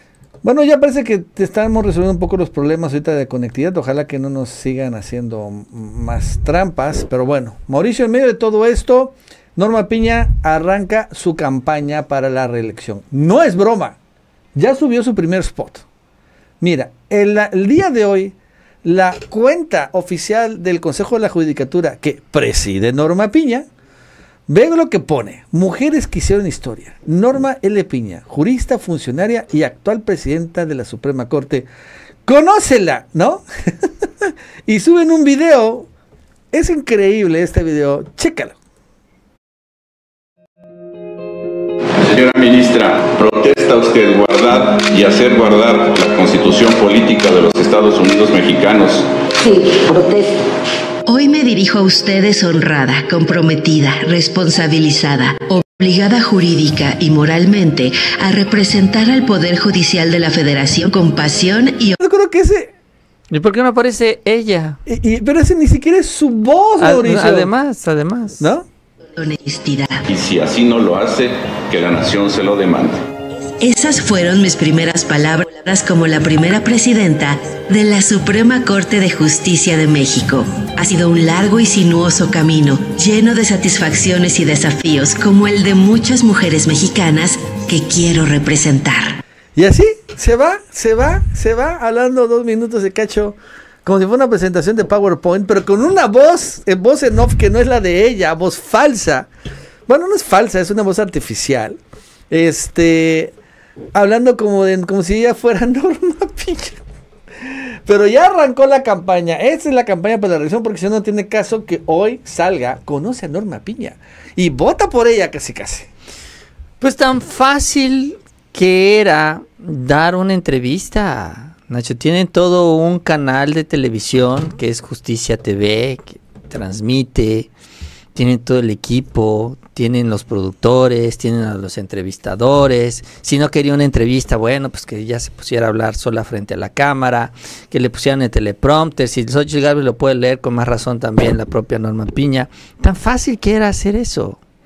Bueno, ya parece que estamos resolviendo un poco los problemas ahorita de conectividad. Ojalá que no nos sigan haciendo más trampas. Pero bueno, Mauricio, en medio de todo esto, Norma Piña arranca su campaña para la reelección. No es broma. Ya subió su primer spot. Mira, el, el día de hoy, la cuenta oficial del Consejo de la Judicatura que preside Norma Piña Veo lo que pone. Mujeres que hicieron historia. Norma L. Piña, jurista, funcionaria y actual presidenta de la Suprema Corte. Conócela, ¿no? y suben un video. Es increíble este video. Chécalo. Señora ministra, ¿protesta usted guardar y hacer guardar la constitución política de los Estados Unidos mexicanos? Sí, protesto Hoy me dirijo a ustedes honrada, comprometida, responsabilizada, obligada jurídica y moralmente a representar al Poder Judicial de la Federación con pasión y Yo creo que ese. ¿Y por qué no aparece ella? y- y- pero ese ni siquiera es su voz, Ad- Mauricio. además, además. ¿No? honestidad. Y si así no lo hace, que la nación se lo demande. Esas fueron mis primeras palabras como la primera presidenta de la Suprema Corte de Justicia de México. Ha sido un largo y sinuoso camino, lleno de satisfacciones y desafíos, como el de muchas mujeres mexicanas que quiero representar. Y así se va, se va, se va, hablando dos minutos de cacho, como si fuera una presentación de PowerPoint, pero con una voz, eh, voz en off que no es la de ella, voz falsa. Bueno, no es falsa, es una voz artificial. Este, hablando como, de, como si ella fuera Norma Piña. Pero ya arrancó la campaña. Esta es la campaña para la reelección porque si no, no tiene caso que hoy salga, conoce a Norma Piña y vota por ella casi casi. Pues tan fácil que era dar una entrevista. Nacho, tienen todo un canal de televisión que es Justicia TV, que transmite, tienen todo el equipo, tienen los productores, tienen a los entrevistadores. Si no quería una entrevista, bueno, pues que ya se pusiera a hablar sola frente a la cámara, que le pusieran el teleprompter. Si Xochitl Gálvez lo puede leer con más razón también la propia Norma Piña. Tan fácil que era hacer eso